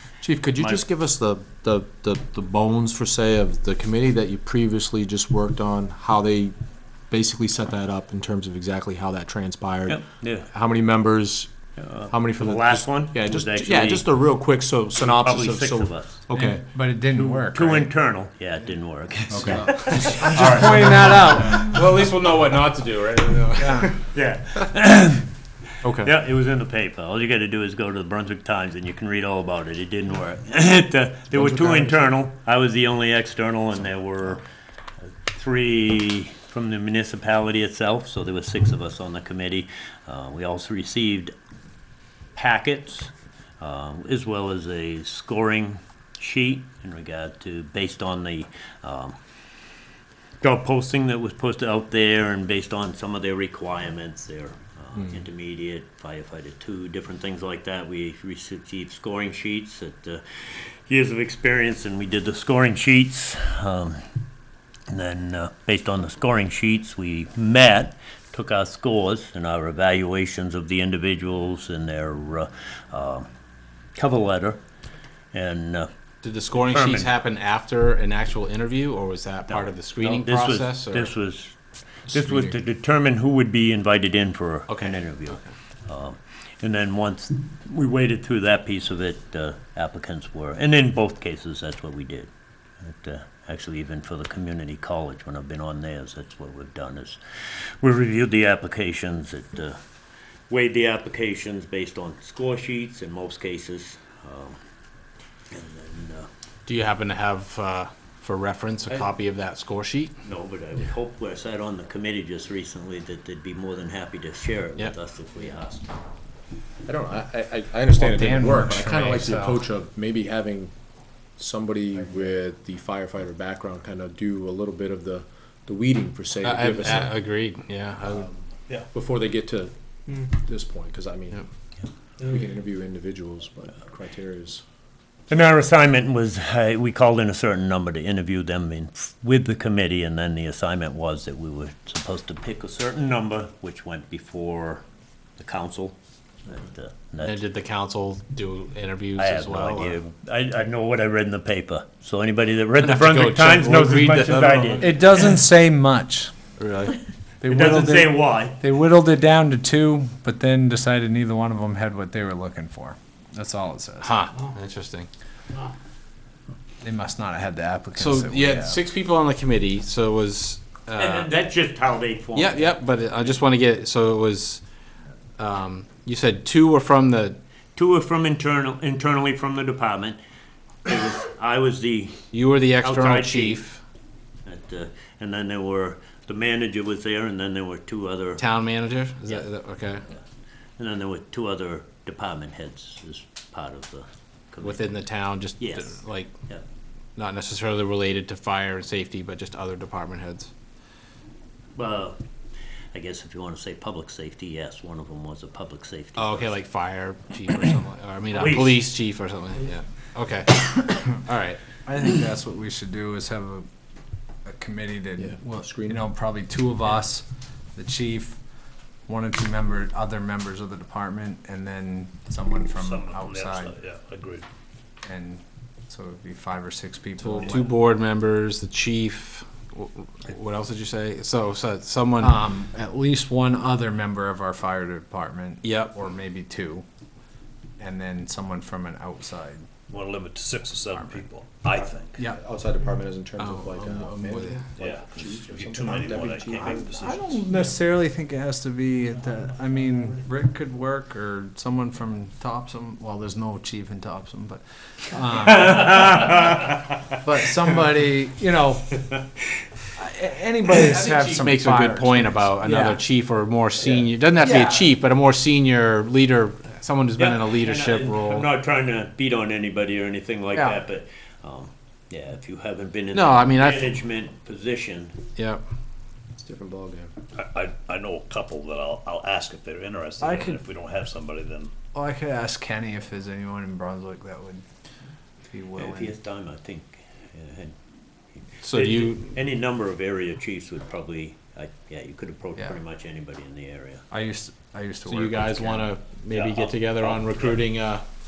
Chief, could you My- just give us the, the, the the bones, for say, of the committee that you previously just worked on, how they basically set that up in terms of exactly how that transpired? Yeah. How many members, Uh, how many for the? The last just- one Yeah, was just, yeah, actually just a real quick so synopsis Probably of. six so- of us. Okay, But it didn't work. Two right? internal. Yeah, it didn't work. okay. Pointing that out. Well, at least we'll know what not to do, right? Yeah. Okay. Yeah, it was in the paper. All you gotta do is go to the Brunswick Times and you can read all about it. It didn't work. It, uh, There were two internal. I was the only external and there were uh, three from the municipality itself, so there were six of us on the committee. Uh, We also received packets um, as well as a scoring sheet in regard to, based on the um, job posting that was posted out there and based on some of their requirements, their uh, intermediate, firefighter two, different things like that. We received scoring sheets at uh, years of experience and we did the scoring sheets. Um, and then, uh, based on the scoring sheets, we met, took our scores and our evaluations of the individuals and their uh, uh, cover letter. And uh, Did the scoring Herman. sheets happen after an actual interview, or was that part of the screening this process? was or- this was this was to determine who would be invited in for Okay. an interview. Um, and then once we waited through that piece of it, uh, applicants were, and in both cases, that's what we did. It, uh, actually, even for the community college, when I've been on theirs, that's what we've done is we reviewed the applications, it uh, weighed the applications based on score sheets in most cases, um, and then. Uh, Do you happen to have, uh, for reference, a copy of that score sheet? No, but I would hope, where I sat on the committee just recently, that they'd be more than happy to share it Yep. with us if we asked. I don't, I, I, I understand it didn't Dan work, works but I for kinda me, like the so- approach of maybe having somebody with the firefighter background kinda do a little bit of the, the weeding, for say, to I- give us. a- I- I- Uh, Agreed, yeah. I would- before they get to this point, because I mean, we can interview individuals, but criteria is. And our assignment was, uh, we called in a certain number to interview them in, with the committee, and then the assignment was that we were supposed to pick a certain number, which went before the council. And, uh, that- And did the council do interviews I as have no well? uh, or- idea. I, I know what I read in the paper, so anybody that read the have to go Brunswick check. Times We'll knows as read much that. as I I don't know. did. It doesn't say much. They It whittled doesn't say why. They whittled it down to two, but then decided neither one of them had what they were looking for. That's all it says. Huh, interesting. They must not have had the applicants. So, that we yeah, have. six people on the committee, so it was, uh, And that's just how they formed. yeah, yeah, but I just want to get, so it was, um, you said two were from the, Two are from internal, internally from the department. It was- I was the, you were the external Outside chief, chief. at, uh, and then there were, the manager was there, and then there were two other, town manager? Is that, is that- okay, and then there were two other department heads as part of the committee. within the town, just Yes. like, Yeah. not necessarily related to fire and safety, but just other department heads. Well, I guess if you want to say public safety, yes, one of them was a public safety. Oh, okay, like fire chief or something, or I mean, uh, Police. police chief or something, yeah, okay, all right. I think that's what we should do is have a, a committee that, Yeah, well, screen you it. know, probably two of us, the chief, one or two member, other members of the department, and then someone from outside. Yeah, agreed. And so it'd be five or six So people. two board members, the chief, wh- what else did you say? So, so someone, Um, at least one other member of our fire department. Yep. Or maybe two. And then someone from an outside. want to limit to six or seven people, I think. Yeah. Outside department is in terms Oh, of, like, uh, manager, Yeah, 'cause if you get too many more, they can't make I decisions. don't necessarily think it has to be at the, I mean, Rick could work or someone from Topsom, well, there's no chief in Topsom, but. um, But somebody, you know, a- anybody that's had chief some makes a fire good point experience. about another Yeah. chief or more senior, doesn't have to be Yeah. a chief, but a more senior leader, someone who's been in a leadership uh, I'm role. not trying to beat on anybody or anything like Yeah. that, but, um, yeah, if you haven't been in No, a I mean, I- management position, Yep, It's a different ballgame. I, I, I know a couple that I'll, I'll ask if they're interested, I and could- if we don't have somebody, then Well, I could ask Kenny if there's anyone in Brunswick that would be If he has willing. time, I think. uh, and- so do you, Any number of area chiefs would probably, I- yeah, you could approach Yeah. pretty much anybody in the area. I used, I used to so work. you with guys Kenny. wanna maybe Yeah, get I'll- together on I'll- recruiting, uh,